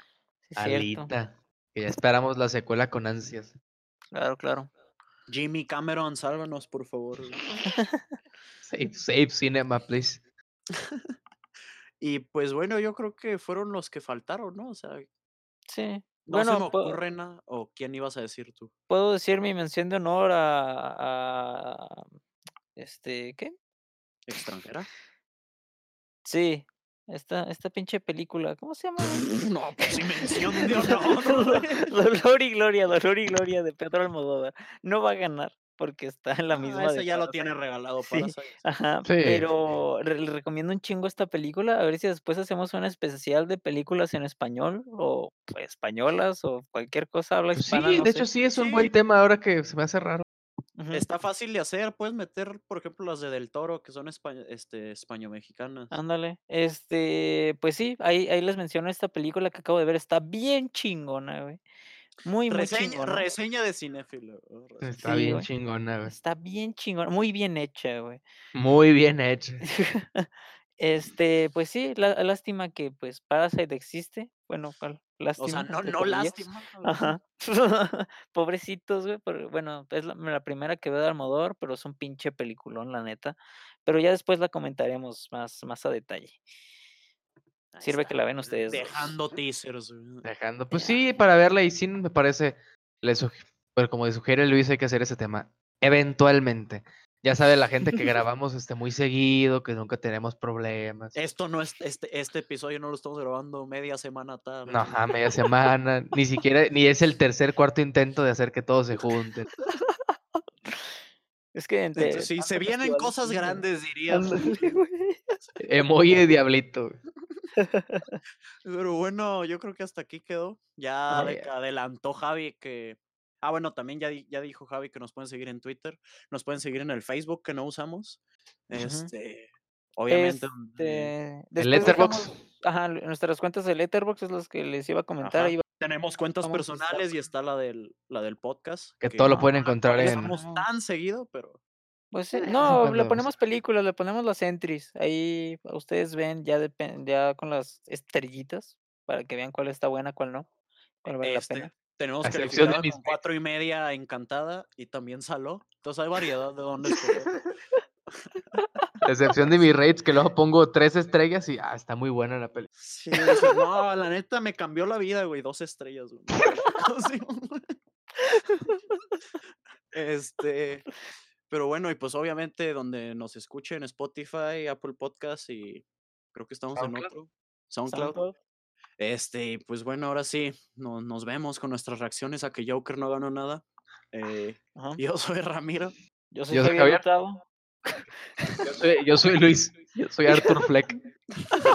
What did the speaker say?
Sí, cierto. Alita. Que ya esperamos la secuela con ansias. Claro, claro. Jimmy Cameron, sálvanos, por favor. Save, save cinema, please. Y pues bueno, yo creo que fueron los que faltaron, ¿no? O sea, Sí. no bueno, se me ocurre nada. ¿O quién ibas a decir tú? puedo decir mi mención de honor a, a- este, ¿qué? ¿Extranjera? Sí, esta, esta pinche película, ¿cómo se llama? No, pues sí mención de honor. güey. Dolor y Gloria, Dolor y Gloria de Pedro Almodóvar. No va a ganar porque está en la Ah, misma ese de ya lo tiene regalado Sí. Parasite. Ajá, Sí. pero re- le recomiendo un chingo esta película, a ver si después hacemos un especial de películas en español o pues, españolas o cualquier cosa habla Pues hispana, sí, no de sé. hecho sí es un Sí. buen tema ahora que se me hace raro. Está fácil de hacer. Puedes meter, por ejemplo, las de Del Toro, que son espa- este, españo-mexicanas. Ándale, este, pues sí, ahí, ahí les menciono esta película que acabo de ver, está bien chingona, güey. Muy, muy Reseña, chingona. reseña de cinéfilo. oh, reseña. Está Sí, bien güey. chingona, güey. Está bien chingona, muy bien hecha, güey. Muy bien hecho. Este, pues sí, lá- lástima que pues Parasite existe. Bueno, O sea, no, no lástima. Ajá. Pobrecitos, güey. pero bueno, es la, la primera que veo de Almodóvar, pero es un pinche peliculón, la neta. Pero ya después la comentaremos más, más a detalle. Ahí Sirve que la ven ustedes dos. Dejando teasers. güey. Dejando. Pues sí, para verla y sí me parece. Le sugi- pero como sugiere Luis, hay que hacer ese tema. Eventualmente. Ya sabe la gente que grabamos este muy seguido, que nunca tenemos problemas. Esto no es, este, este episodio no lo estamos grabando media semana tarde. No, ajá, media semana. Ni siquiera, ni es el tercer, cuarto intento de hacer que todos se junten. Es que entre Entonces, si se vienen cosas sí, grandes. Ándale, güey. Emoji de diablito. Pero bueno, yo creo que hasta aquí quedó. Ya de- ya. adelantó Javi que. Ah, bueno, también ya, ya dijo Javi que nos pueden seguir en Twitter, nos pueden seguir en el Facebook que no usamos. Este, obviamente. donde Este, El dejamos- Ajá, nuestras cuentas de Letterboxd es las que les iba a comentar. Iba- tenemos cuentas personales y está la del, la del podcast. Que todo lo pueden no encontrar en- actualizamos tan seguido, pero. Pues en no, le ponemos películas, le ponemos las entries. Ahí ustedes ven ya, ya con las estrellitas para que vean cuál está buena, cuál no, cuál vale Este, la pena. Tenemos excepción de con cuatro y media encantada y también saló. Entonces hay variedad de dónde escoger. A excepción de mis rates, que luego pongo tres estrellas y ah, está muy buena la peli. Sí, dices, no, la neta me cambió la vida, güey. Dos estrellas, güey. Este, pero bueno, y pues obviamente donde nos escuchen Spotify, Apple Podcast y creo que estamos en otro. SoundCloud. SoundCloud. Este, pues bueno, ahora sí, no- nos vemos con nuestras reacciones a que Joker no ganó nada. Eh, Ajá. yo soy Ramiro. Yo soy Yo soy Javier. Yo soy, yo soy Luis. Yo soy Arthur Fleck.